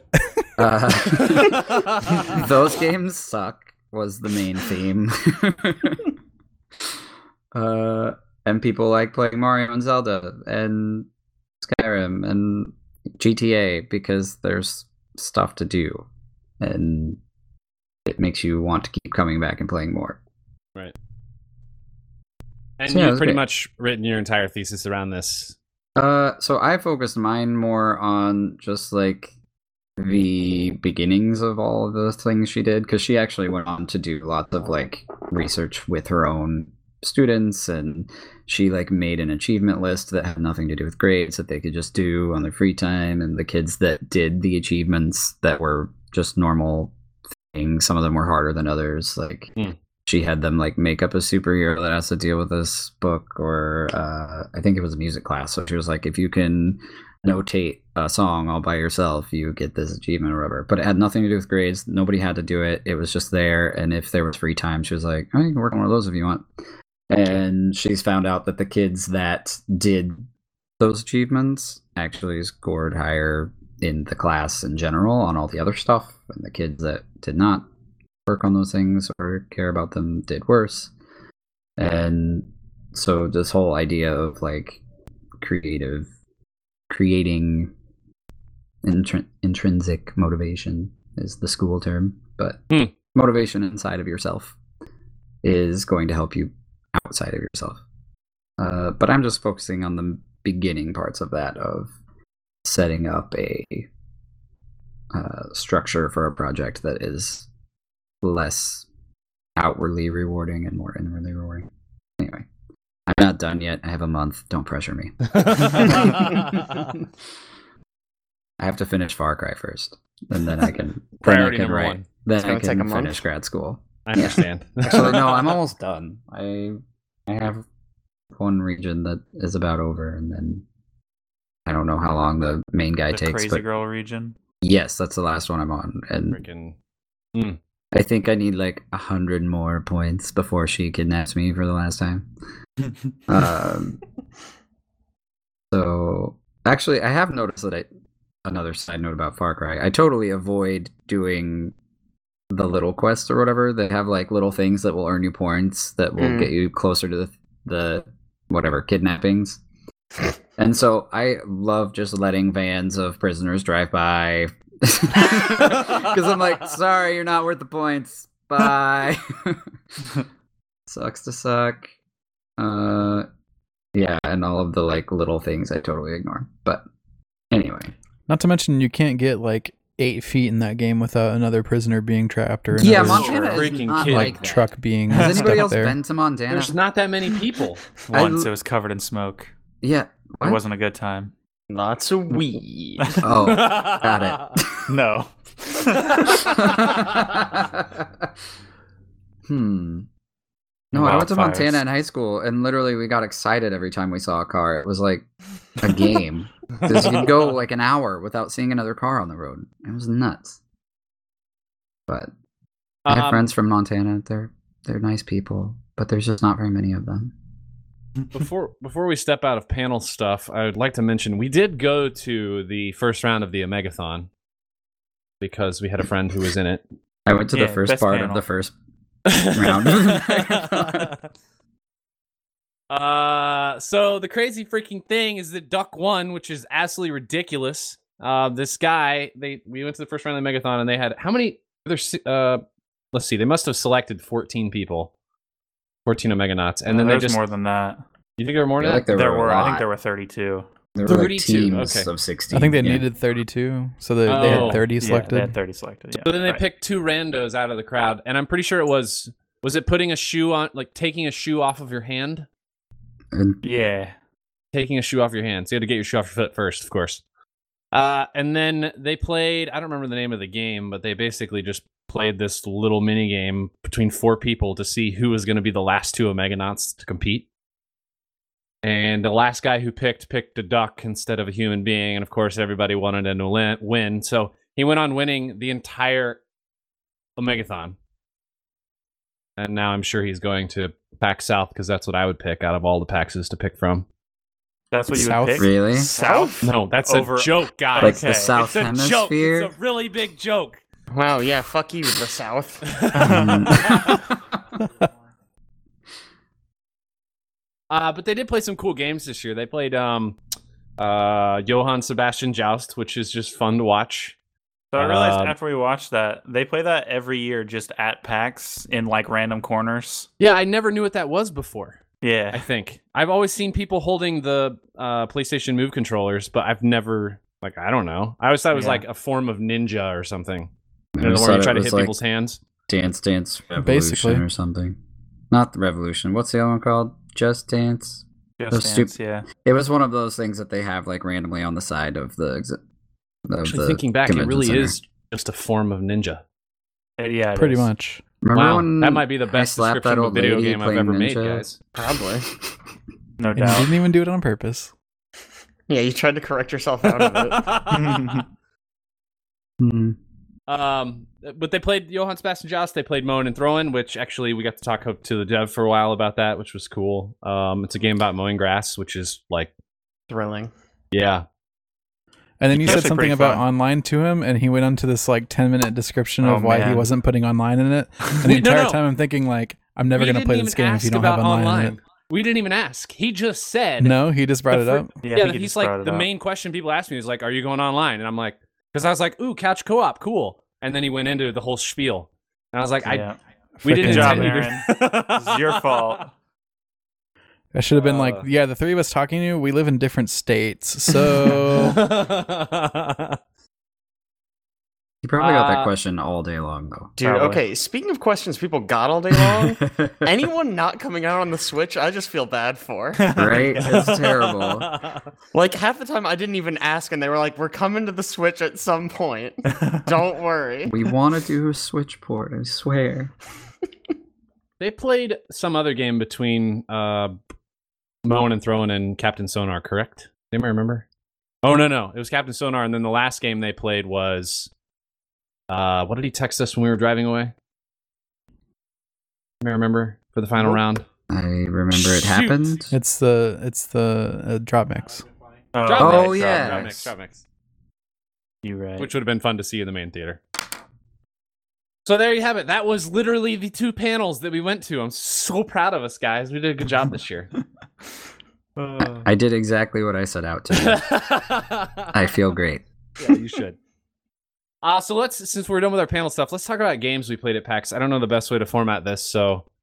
uh, those games suck was the main theme. uh, and people like playing Mario and Zelda and Skyrim and GTA because there's stuff to do, and it makes you want to keep coming back and playing more. And Yeah, you've that's pretty great. much written your entire thesis around this. Uh, so I focused mine more on just like the beginnings of all of the things she did because she actually went on to do lots of like research with her own students and she like made an achievement list that had nothing to do with grades that they could just do on their free time and the kids that did the achievements that were just normal things some of them were harder than others like Hmm. she had them like make up a superhero that has to deal with this book or uh, i think it was a music class so she was like if you can notate a song all by yourself you get this achievement or whatever but it had nothing to do with grades nobody had to do it it was just there and if there was free time she was like oh, you can work on one of those if you want and she's found out that the kids that did those achievements actually scored higher in the class in general on all the other stuff and the kids that did not work on those things or care about them did worse. And so this whole idea of like creative creating intrin- intrinsic motivation is the school term, but Hmm. motivation inside of yourself is going to help you outside of yourself. Uh, but I'm just focusing on the beginning parts of that of setting up a uh, structure for a project that is less outwardly rewarding and more inwardly rewarding. Anyway, I'm not done yet. I have a month. Don't pressure me. I have to finish Far Cry first, and then I can Priority then I can number write- one. Then gonna I take can a month. finish grad school. I understand. Actually, no, I'm almost done. I I have one region that is about over, and then I don't know how long the main guy the takes. crazy but girl region. yes, that's the last one I'm on, and Freaking. I think I need like a hundred more points before she kidnaps me for the last time. um, so actually, I have noticed that I. Another side note about Far Cry: I totally avoid doing the little quests or whatever. They have like little things that will earn you points that will Mm. get you closer to the the whatever kidnappings. And so I love just letting vans of prisoners drive by because I'm like, sorry, you're not worth the points. Bye. Sucks to suck. Uh, yeah, and all of the like little things I totally ignore. But anyway, Not to mention, you can't get like eight feet in that game without another prisoner being trapped or yeah, another, Montana is freaking not kid. like like that. truck being. Has stuck anybody else there. been to Montana? There's not that many people. I Once l- it was covered in smoke. Yeah, It What? wasn't a good time. Lots of weed. Oh, got got No. it. hmm. No, I went to Wildfires. Montana in high school, and literally we got excited every time we saw a car. It was like a game. 'Cause you could go like an hour without seeing another car on the road. It was nuts. But I Um, have friends from Montana. They're they're nice people, but there's just not very many of them. before before we step out of panel stuff, I would like to mention we did go to the first round of the Omegathon because we had a friend who was in it. I went to Yeah, the first best part of panel. the first. Round. uh, so the crazy freaking thing is that Duck won, which is absolutely ridiculous. Uh, this guy, they we went to the first round of the Megathon, and they had how many? There's uh, let's see, they must have selected 14 people, 14 Omeganauts, and then there they was just Uh, more than that. you think there were more I feel than that? like there, There, were. were, a I lot. think there were 32. There were like, 32, teams okay. of sixteen. I think they yeah. needed 32, so they, they Oh. had 30 Yeah, they had selected. 30 selected. Yeah, So then they right. picked two randos out of the crowd, and I'm pretty sure it was was it putting a shoe on, like taking a shoe off of your hand, And Yeah. taking a shoe off your hand. So you had to get your shoe off your foot first, of course. Uh, and then they played. I don't remember the name of the game, but they basically just played this little mini game between four people to see who was going to be the last two Omeganauts to compete. And the last guy who picked picked a duck instead of a human being, and of course everybody wanted him to win- win. So he went on winning the entire Omegathon. And now I'm sure he's going to Pack South because that's what I would pick out of all the PAXs to pick from. That's what you South. would pick. Really? South? No, that's Over- a joke, guys. Like Okay. the South it's a joke. Hemisphere? It's a really big joke. Wow, yeah, fuck you, the South. Um, Mm. Uh, but they did play some cool games this year. They played um, uh, Johann Sebastian Joust, which is just fun to watch. So I realized Um, after we watched that, they play that every year just at PAX in like random corners. Yeah, I never knew what that was before. I Yeah. think I've always seen people holding the uh, PlayStation Move controllers, but I've never like I don't know. I always thought it was Yeah. like a form of ninja or something. I You know, the just one where thought you it try to was hit like people's hands. Dance Dance Revolution Basically. or something. Not the Revolution. What's the other one called? Just Dance. Just Those Dance, yeah. It was one of those things that they have like randomly on the side of the. Exi- of Actually, the thinking back, it convention really center. is just a form of ninja. Uh, Yeah. it Pretty is. much. Remember Wow, when that might be the I best slapped description of a old video lady game I've playing ever made, Ninja? guys. Probably. No And you doubt. didn't even do it on purpose. Yeah, you tried to correct yourself out of it. Hmm. Um, but they played Johann Sebastian Jost. They played Mowing and Throwing, which actually we got to talk to the dev for a while about that, which was cool. Um, it's a game about mowing grass, which is like, Thrilling. yeah, And then you That's said actually something pretty about fun. online to him, and he went on to this like ten minute description Oh, of why he man. wasn't putting online in it. And the We- no, entire no. time, I'm thinking like, I'm never We gonna didn't play even this game if ask you don't have about online. In it. online. We didn't even ask. He just said, No, he just brought The it fir- up. yeah, I yeah, think you he's just brought like it the up. main question people ask me is like, "Are you going online?" And I'm like, because I was like, "Ooh, couch co-op, cool." And then he went into the whole spiel, and I was like, "I Yeah. we didn't Frickin' job, intend Aaron. to do- It's your fault. I should have been like, Uh. yeah, the three of us talking to you, we live in different states, so Oh. He probably got Uh, that question all day long though. Dude, Probably. okay, speaking of questions people got all day long, anyone not coming out on the Switch, I just feel bad for. right? It's terrible. Like, half the time I didn't even ask, and they were like, we're coming to the Switch at some point. Don't worry. We want to do a switchboard. I swear. They played some other game between uh, Moan and Throwing and Captain Sonar, correct? Anybody remember? Oh no, no, it was Captain Sonar, and then the last game they played was, uh, what did he text us when we were driving away? Anybody remember for the final Nope. round? I remember Shoot. it happened. it's the it's the uh, drop mix. Drop Oh, right, yeah. drop Drop mix, Drop mix. drop mix. You right. which would have been fun to see in the main theater. So there you have it. That was literally the two panels that we went to. I'm so proud of us, guys. We did a good job this year. Oh. Uh, I did exactly what I set out to do. I feel great. yeah, you should. Uh, so let's, since we're done with our panel stuff, let's talk about games we played at PAX. I don't know the best way to format this, so